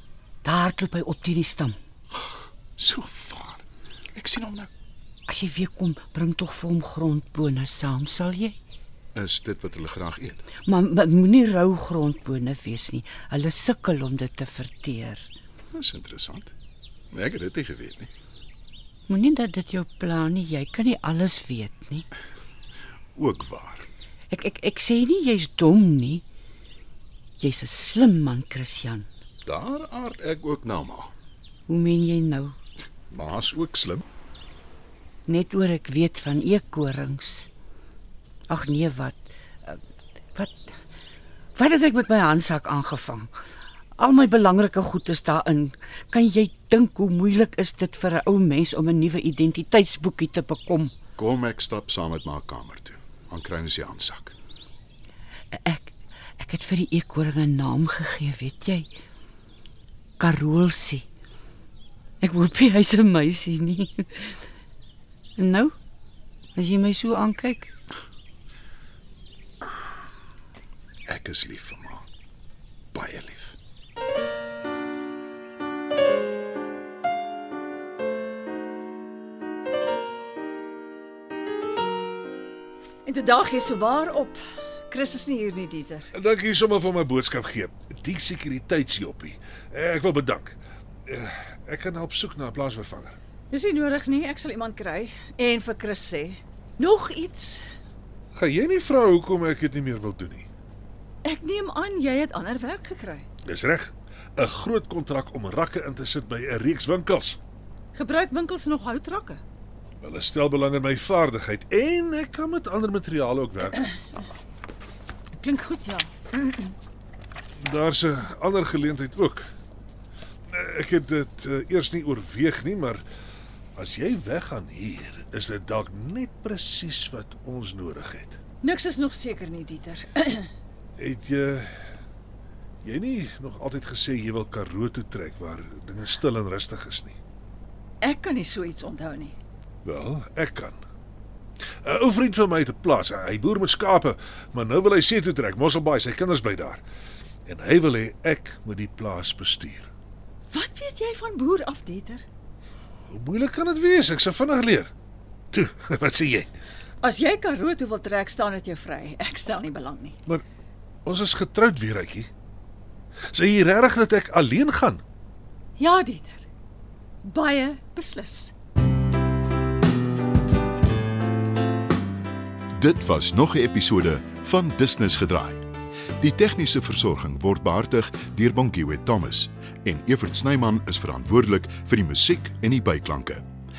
Daar hardloop hy op teen die stam. So vaar. Ek sien hom nou. As jy weer kom, bring tog vir hom grondbone saam, sal jy? Is dit wat hulle graag eet? Maar maar moenie rou grondbone wees nie. Hulle sukkel om dit te verteer. Dis interessant. Nee, ek het dit nie geweet nie. Moenie dat dit jou pla nie. Jy kan nie alles weet nie. Ook waar. Ek ek ek sê nie jy's dom nie. Jy's 'n slim man, Christian. Daar aard ek ook na ma. Hoe meen jy nou? Ma's ook slim. Net oor ek weet van eekorings. Ag nee, wat? Eh, Wat? Wat het ek met my handsak aangevang? Al my belangrike goed is daarin. Kan jy dink hoe moeilik is dit vir 'n ou mens om 'n nuwe identiteitsboekie te bekom? Kom ek stap saam met ma kamer toe. Dan kry ons die handsak. Ek ek het vir die eekoring 'n naam gegee, weet jy? Karoolsie. Ek hoop nie hy's 'n meisie nie. En nou? As jy my so aankyk, Ek is lief vir ma. Baie lief. En toe daag jy so waar op. Chris is nie hier nie, Dieter. Dankie sommer vir my boodskap gee. Die sekuriteitsjoppie. Ek wil bedank. Eh, Ek kan help soek na 'n plaasvervanger. Dis nie nodig nie, ek sal iemand kry en vir Chris sê. Nog iets. Gaan jy nie vra hoekom ek dit nie meer wil doen nie? Ek neem aan jy het ander werk gekry. Dis reg. 'n Groot kontrak om rakke in te sit by 'n reeks winkels. Gebruik winkels nog houtrakke? Hulle stel belang in my vaardigheid en ek kan met ander materiale ook werk. Klink goed, ja. Daar's 'n ander geleentheid ook. Ek het dit eh, eers nie oorweeg nie, maar as jy weggaan hier, is dit dalk net presies wat ons nodig het. Niks is nog seker nie, Dieter. Het jy jy nie nog altyd gesê jy wil Karoo toe trek waar dinge stil en rustig is nie? Ek kan nie so iets onthou nie. Wel, ek kan. 'n Ou vriend van my te plaas. Hy boer met skape, maar nou wil hy see toe trek, Mosselbaai, sy kinders bly daar. En hy wil hê ek moet die plaas bestuur. Wat weet jy van boer af, Dieter? Hoe moeilik kan dit wees? Ek sal vinnig leer. Toe, wat sê jy? As jy Karoo toe wil trek, staan dit jou vry. Ek stel nie belang nie. Ons is getroud weer, Rykie. Sê jy regtig dat ek alleen gaan? Ja, Dieter. Baie beslis. Dit was nog 'n episode van Business Gedraai. Die tegniese versorging word behartig deur Bonnie Witt Thomas en Evert Snyman is verantwoordelik vir die musiek en die byklanke.